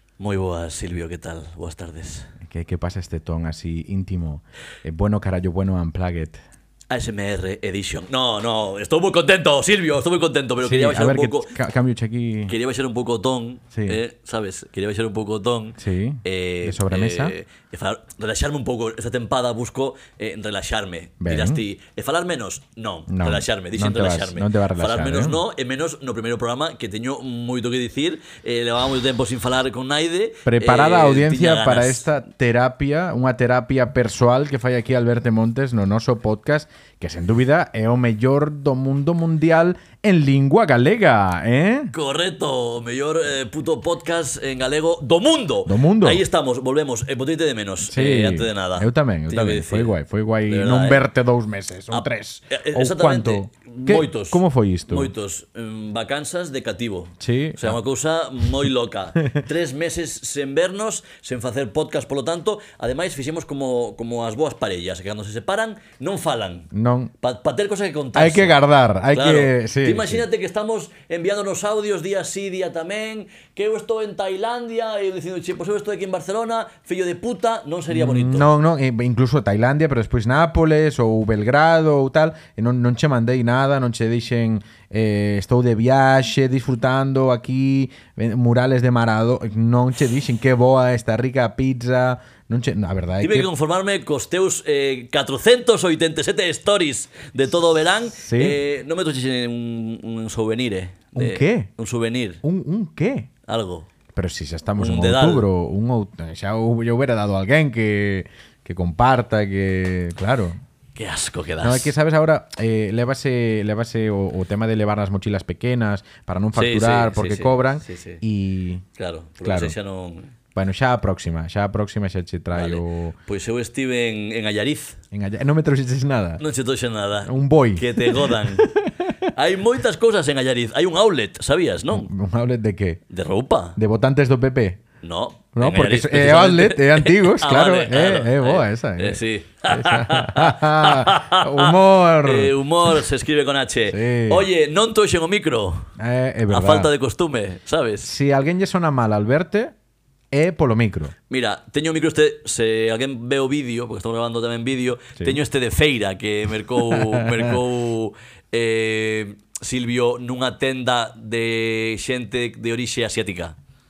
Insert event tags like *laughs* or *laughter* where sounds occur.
Moi boas, Silvio, que tal? Boas tardes. Que, que pasa este ton así íntimo? Eh, bueno Carallo Bueno Unplugged. ASMR Edition. No, no, estou moi contento, Silvio, estou moi contento, pero Sí, quería a baixar ver, un que pouco... eh, ca cambio aquí... Quería baixar un pouco o ton, Sí. eh, sabes? Quería baixar un pouco o ton. Sí, de sobremesa. Eh, e falar, relaxarme un pouco. Esta tempada busco eh, relaxarme. Ben. Dirás ti, e falar menos? Non, Non, non relaxarme, dixen te vas- relaxarme. non te vas a relaxar, falar menos eh? no, e menos no primeiro programa que teño moito que dicir. Eh, levaba moito tempo sin falar con Naide. Preparada a eh, audiencia tiña para este ganas. esta terapia, unha terapia persoal que fai aquí Alberto Montes no noso podcast, que sen dúbida é o mellor do mundo mundial en lingua galega, eh? Correcto, o mellor eh, puto podcast en galego do mundo. Do mundo. Aí estamos, volvemos, e botite de menos, Sí, eh, antes de nada. Eu tamén, eu Teño tamén. que Foi dicir. guai, foi guai De verdade, non eh. verte dous meses, ou Ah, tres. eh, ou exactamente, cuánto. Que- moitos. Como foi isto? Moitos. Mm, Vacanzas de cativo. Sí. O sea, Ah. unha cousa moi *laughs* loca. Tres meses sen vernos, sen facer podcast, polo tanto, ademais fixemos como como as boas parellas, que cando se separan non falan. Non. Pa, pa ter cosas que contar. Hai que guardar, hai que... Sí, Tú imagínate que estamos enviándonos audios día sí, día tamén, que eu estou en Tailandia e eu dicindo, che, pois eu estou aquí en Barcelona, fillo de puta, non sería bonito. Non, non, e incluso Tailandia, pero despois Nápoles ou Belgrado ou tal, e non, non che mandei nada, non che deixen eh, estou de viaxe, disfrutando aquí, eh, murales de Marado, non che dixen que boa esta rica pizza, non che, na verdade é Tive que que conformarme cos teus eh, 487 stories de todo o verán. Sí. Eh, non me toxen un, un souvenir, eh. Un de- qué? Un souvenir, un, un que? algo. Pero si xa estamos Un en dedal. outubro, un out- xa hou- lle hubiera dado a alguén que que comparta, que claro. Que asco que das. No, é que sabes ahora eh, levase levase o, o tema de levar as mochilas pequenas para non Sí, sí, facturar sí, porque sí. cobran Sí, sí. e Claro, porque Claro. claro. xa non... bueno, xa a próxima, xa a próxima xa che Vale. traio Pois eu estive en, en Allariz. en allá. non me trouxeches nada. Non che toxen nada. Un boi. Que te godan. Hai moitas cousas en Allariz. Hai un outlet, sabías, non? Un outlet de que? De roupa. De votantes do *laughs* PP. No. No, en porque Allariz, é precisamente. outlet, é antigos, *laughs* Ah, claro, vale, é, é boa esa. Eh, sí. Humor. Eh, humor se escribe con H. Sí. Oye, non toxen o micro. Eh, é A verdad. falta de costume, sabes? Si alguén lle sona mal al verte, é polo micro. Mira, teño o micro este, se alguén ve o vídeo, porque estamos grabando tamén vídeo, Sí. teño este de feira que mercou *laughs* mercou eh, Silvio nunha tenda de xente de orixe asiática.